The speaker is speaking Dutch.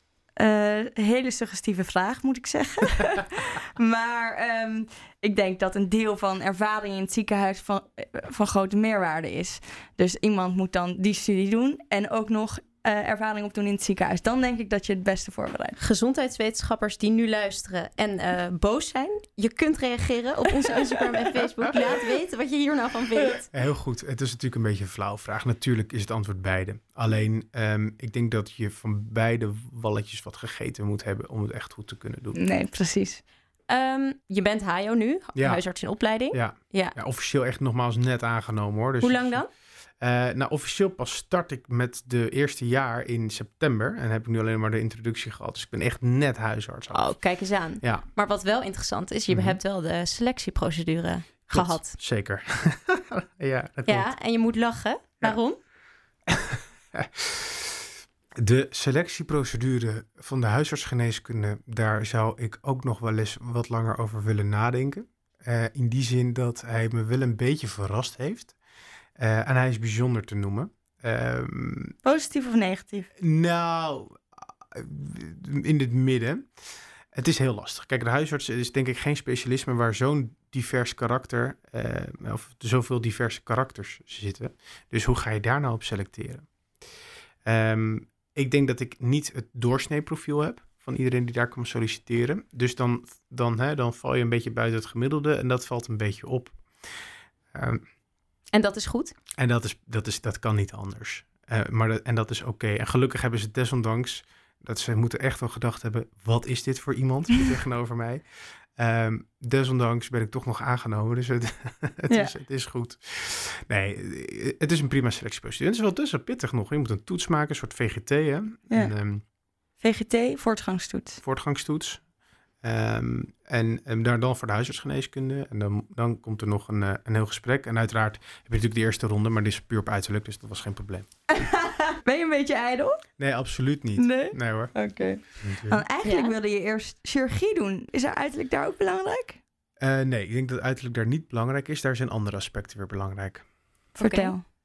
Eh, hele suggestieve vraag, moet ik zeggen. maar ehm, ik denk dat een deel van ervaring in het ziekenhuis van, eh, van grote meerwaarde is. Dus iemand moet dan die studie doen en ook nog eh, ervaring opdoen in het ziekenhuis. Dan denk ik dat je het beste voorbereidt. gezondheidswetenschappers die nu luisteren en eh, boos zijn. Je kunt reageren op onze Instagram en Facebook. Laat weten wat je hier nou van vindt. Heel goed. Het is natuurlijk een beetje een flauwe vraag. Natuurlijk is het antwoord beide. Alleen, ehm, ik denk dat je van beide walletjes wat gegeten moet hebben om het echt goed te kunnen doen. Nee, precies. Ehm, je bent HAJO nu, Ja. huisarts in opleiding. Ja. Ja. ja, officieel echt nogmaals net aangenomen hoor. Dus Hoe lang dan? Eh, nou, officieel pas start ik met de eerste jaar in september. En heb ik nu alleen maar de introductie gehad. Dus ik ben echt net huisarts. af. Oh, kijk eens aan. Ja, Maar wat wel interessant is, je Mhm. hebt wel de selectieprocedure gehad. Zeker. ja. Ja, en je moet lachen. Waarom? De selectieprocedure van de huisartsgeneeskunde, daar zou ik ook nog wel eens wat langer over willen nadenken. Eh, in die zin dat hij me wel een beetje verrast heeft. Eh, en hij is bijzonder te noemen. Ehm, Positief of negatief? nou, in het midden. Het is heel lastig. Kijk, de huisarts is denk ik geen specialisme waar zo'n divers karakter, eh, of zoveel diverse karakters zitten. Dus hoe ga je daar nou op selecteren? Ehm, ik denk dat ik niet het doorsneeprofiel heb van iedereen die daar komt solliciteren. Dus dan, dan, hè, dan val je een beetje buiten het gemiddelde en dat valt een beetje op. Ehm, En dat is goed. en dat, is, dat, is, dat kan niet anders. Eh, maar dat, en dat is oké. En gelukkig hebben ze desondanks dat ze moeten echt wel gedacht hebben: wat is dit voor iemand tegenover mij? Ehm, desondanks ben ik toch nog aangenomen, dus het, het, Ja. is, het is goed. Nee, het is een prima selectieprocedure. Het is wel tussen pittig nog. Je moet een toets maken, een soort VGT, hè? Ehm, VGT, voortgangstoets. voortgangstoets. Ehm, en, en daar dan voor de huisartsgeneeskunde. En dan, dan komt er nog een, eh, een heel gesprek. En uiteraard heb je natuurlijk de eerste ronde, maar dit is puur op uiterlijk, dus dat was geen probleem. Ben je een beetje ijdel? Nee, absoluut niet. Nee? Nee hoor. Oké. Want eigenlijk Ja. wilde je eerst chirurgie doen. Is er uiterlijk daar ook belangrijk? Eh, nee, ik denk dat uiterlijk daar niet belangrijk is. Daar zijn andere aspecten weer belangrijk. Vertel.